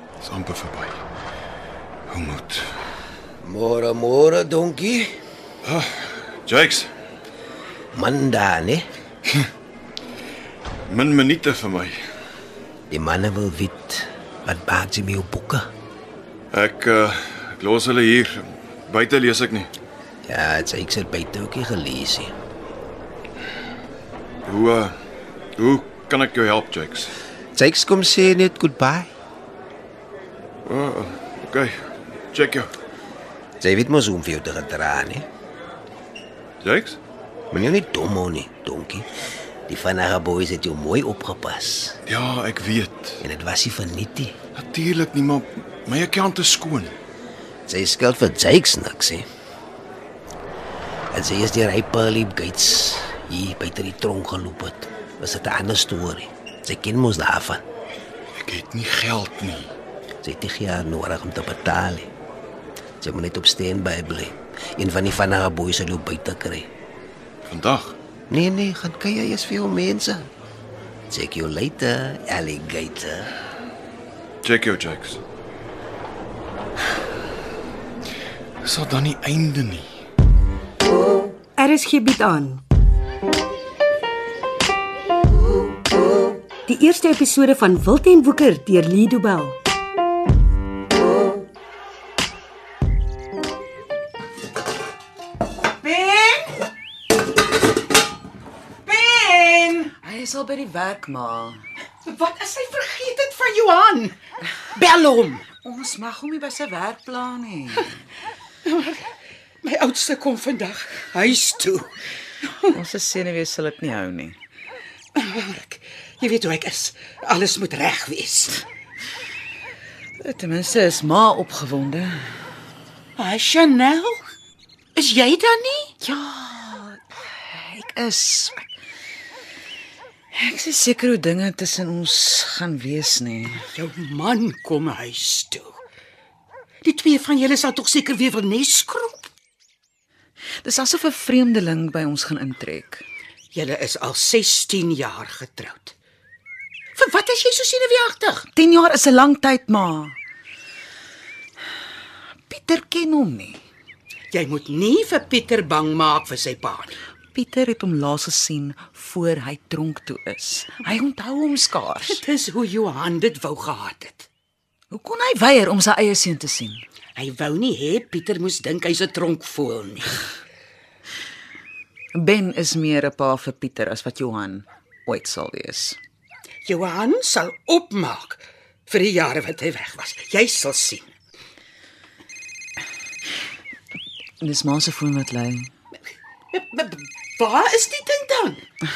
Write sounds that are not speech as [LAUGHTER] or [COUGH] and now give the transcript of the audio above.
Dis amper verby. Hoe moet? Môre môre donkie. Jakes, Manda, né? min minute vir my. Die manne wil weet wat maak jy met jou boeke? Ek uh ek los hulle hier. Buite lees ek nie. Ja, dit's ek sit by Toukie gelees. hè. Hoe uh, hoe kan ek jou help, Jakes? Jakes kom sê net goodbye. Okay. Check jou. Jy weet mos hoe om vir jou te gedra, né? Jakes? Moenie net dom hou nie, donkie. Die vanare boys het jou mooi opgepas Ja, ek weet. en dit was nie verniet nie. Natuurlik nie, maar my account is skoon. Sy skuld vir Jakes niks hè. En sy is deur hy Pearly Gates hier by die tronk geloop het. Was dit 'n ander storie. Sy ken mos daarvan. Ek het nie geld nie. Sy het nie gejaar nodig om te betaal nie. Sy moet net op standby bly. Een van die van haar boeis sal jou buite kry. Vandag. Nee nee, gaan kyk jy is vir jou mense. Check you later, alligator. Check jou, Jakes. Is daar dan nie einde nie? RSG bied Er aan. Die eerste episode van Wild en Woeker deur Lido Bell. Ben! Ben! Hy is al by die werk, ma. Wat as hy vergeet het van Johan? Bel hom. Ons mag hom nie by sy werk pla nie. My oudste kom vandag huis toe. Ons se senuwee sal dit nie hou nie. Ek, jy weet hoe ek is. Alles moet reg wees. Ten minste is ma opgewonde. Ai Chanel, is jy dan nie? Ja, ek is Ek is seker hoe dinge tussen ons gaan wees nie. Jou man kom huis toe. Die twee van julle sal tog seker weer wil nes skroep. Dis asof 'n vreemdeling by ons gaan intrek. Julle is al 16 jaar getroud. Vir wat is jy so senuweeagtig? 10 jaar is 'n lang tyd, ma. Pieter ken hom nie. Jy moet nie vir Pieter bang maak vir sy pa nie. Pieter het hom laas gesien voor hy tronk toe is. Hy onthou hom [LAUGHS] skaars. Dit is hoe Johan dit wou gehad het. Hoe kon hy weier om sy eie seun te sien? Hy wou nie hê Pieter moes dink hy's 'n tronkvoël nie. Ben is meer 'n pa vir Pieter as wat Johan ooit sal wees. Johan sal opmaak vir die jare wat hy weg was. Jy sal sien. En dis ma se foon wat lui. Maar Waar is die ding dan?